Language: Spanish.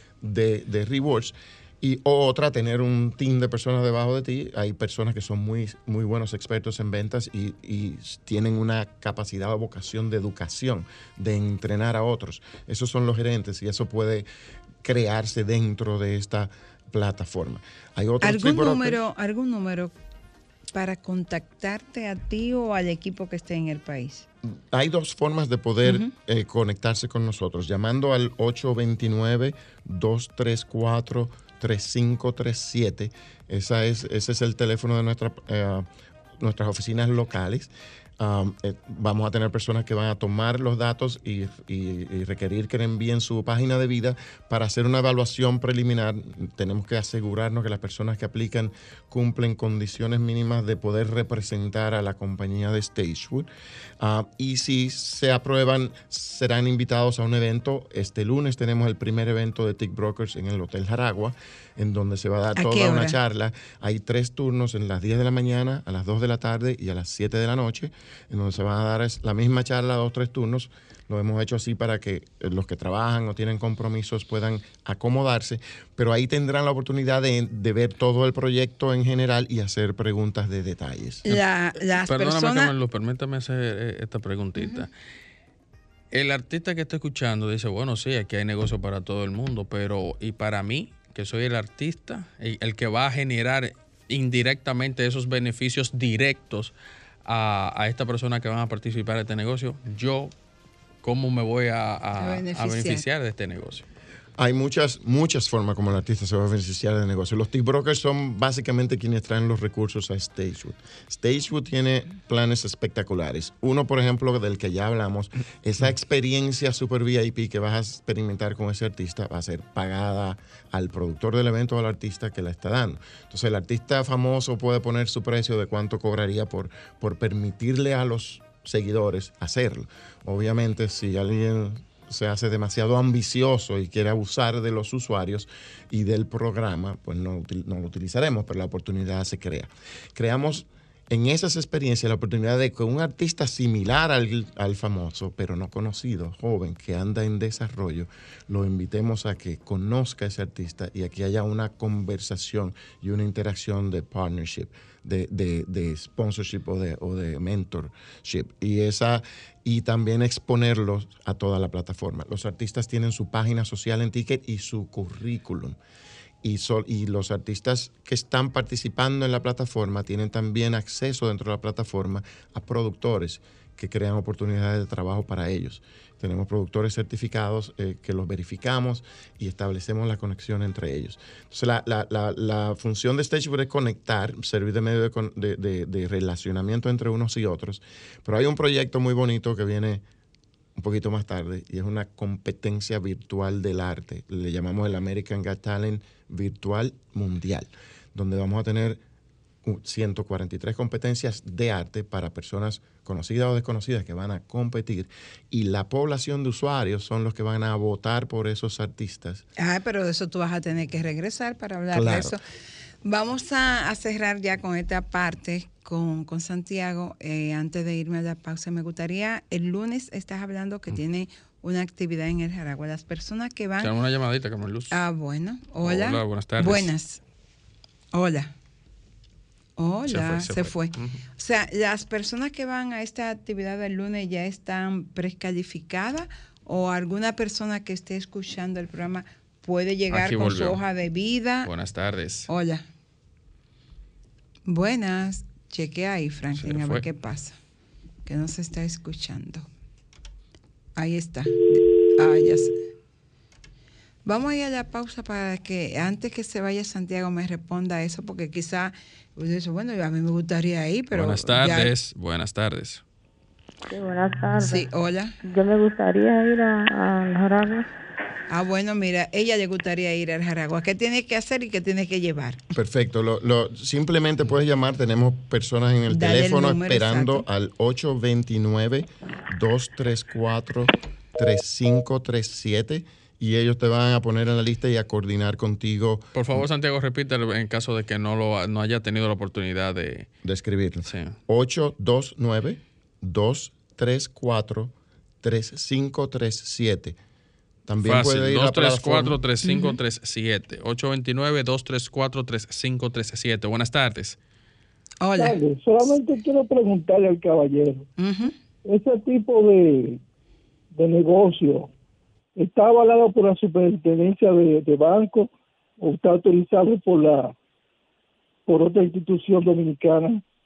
de rewards. Y otra, tener un team de personas debajo de ti. Hay personas que son muy, muy buenos expertos en ventas y, y tienen una capacidad o vocación de educación, de entrenar a otros. Esos son los gerentes y eso puede crearse dentro de esta plataforma. Hay otros ¿Algún número, ¿Algún número para contactarte a ti o al equipo que esté en el país? Hay dos formas de poder eh, conectarse con nosotros, llamando al 829-234-3537. Esa es, ese es el teléfono de eh, nuestras oficinas locales. Um, eh, vamos a tener personas que van a tomar los datos y, y- y requerir que envíen su página de vida para hacer una evaluación preliminar. Tenemos que asegurarnos que las personas que aplican cumplen condiciones mínimas de poder representar a la compañía de Stagewood. Ah, y si se aprueban, serán invitados a un evento. Este lunes tenemos el primer evento de TIC Brokers en el Hotel Jaragua, en donde se va a dar ¿A qué toda una charla. Hay tres turnos en las 10 de la mañana, a las 2 de la tarde y a las 7 de la noche, en donde se van a dar es- la misma charla, dos, tres turnos. Lo hemos hecho así para que eh, los que trabajan o tienen compromisos puedan acomodarse, pero ahí tendrán la oportunidad de, de ver todo el proyecto en general y hacer preguntas de detalles. La- las Perdóname, personas... Luz, permítame hacer eh, esta preguntita. el artista que está escuchando dice, bueno, sí, aquí hay negocio para todo el mundo, pero y para mí, que soy el artista, el que va a generar indirectamente esos beneficios directos a, a esta persona que van a participar en este negocio, yo, ¿cómo me voy a, a- A a beneficiar. beneficiar de este negocio? Hay muchas, muchas formas como el artista se va a beneficiar del negocio. Los tip brokers son básicamente quienes traen los recursos a Stagewood. Stagewood tiene planes espectaculares. Uno, por ejemplo, del que ya hablamos, esa experiencia super VIP que vas a experimentar con ese artista va a ser pagada al productor del evento o al artista que la está dando. Entonces, el artista famoso puede poner su precio de cuánto cobraría por, por permitirle a los seguidores hacerlo. Obviamente, si alguien se hace demasiado ambicioso y quiere abusar de los usuarios y del programa, pues no, no lo utilizaremos, pero la oportunidad se crea. Creamos en esas experiencias la oportunidad de que un artista similar al, al famoso, pero no conocido, joven, que anda en desarrollo, lo invitemos a que conozca a ese artista y aquí haya una conversación y una interacción de partnership, de, de- sponsorship o de, o de mentorship. Y, esa, y también exponerlos a toda la plataforma. Los artistas tienen su página social en Ticket y su currículum y, sol- y los artistas que están participando en la plataforma tienen también acceso dentro de la plataforma a productores que crean oportunidades de trabajo para ellos. Tenemos productores certificados eh, que los verificamos y establecemos la conexión entre ellos. Entonces, la, la- la- función de Stagewood es conectar, servir de medio de, de- de- relacionamiento entre unos y otros. Pero hay un proyecto muy bonito que viene un poquito más tarde y es una competencia virtual del arte. Le llamamos el American Got Talent Virtual Mundial, donde vamos a tener 143 competencias de arte para personas conocidas o desconocidas que van a competir y la población de usuarios son los que van a votar por esos artistas. Ah, pero de eso tú vas a tener que regresar para hablar de eso. Vamos a, a cerrar ya con esta parte con, con Santiago. Eh, antes de irme a la pausa, me gustaría, el lunes estás hablando que tiene una actividad en el Jaragua. Las personas que van... Echame una llamadita, Carmen Luz. Ah, bueno. Hola. Hola, buenas tardes. Buenas. Hola. Hola, Se se fue, se fue. O sea, las personas que van a esta actividad del lunes ya están precalificadas o alguna persona que esté escuchando el programa puede llegar Aquí con su hoja de vida. Buenas tardes. Hola. Buenas. Chequea ahí, Franklin, a ver qué pasa. Que no se está escuchando. Ahí está. Ah, ya sé. Vamos a ir a la pausa para que antes que se vaya Santiago me responda a eso, porque quizá usted dice, bueno, a mí me gustaría ir, pero. buenas ya- tardes. Buenas tardes. Sí, buenas tardes. Sí, hola. Yo me gustaría ir a, a Jaragua. Ah, bueno, mira, ella le gustaría ir al Jaragua. ¿Qué tiene que hacer y qué tiene que llevar? Perfecto. Lo, lo- simplemente puedes llamar. Tenemos personas en el Dale el teléfono número esperando exacto. al 829-234-3537 y ellos te van a poner en la lista y a coordinar contigo Por favor, Santiago, repítelo en caso de que no lo no haya tenido la oportunidad de. de escribirlo. Sí. 829-234-3537. También Fácil. puede ir a la plataforma. 234-3537. 829-234-3537. Buenas tardes. Hola. Solamente quiero preguntarle al caballero, ese tipo de, de negocio está avalado por la superintendencia de, de banco o está autorizado por la por otra institución dominicana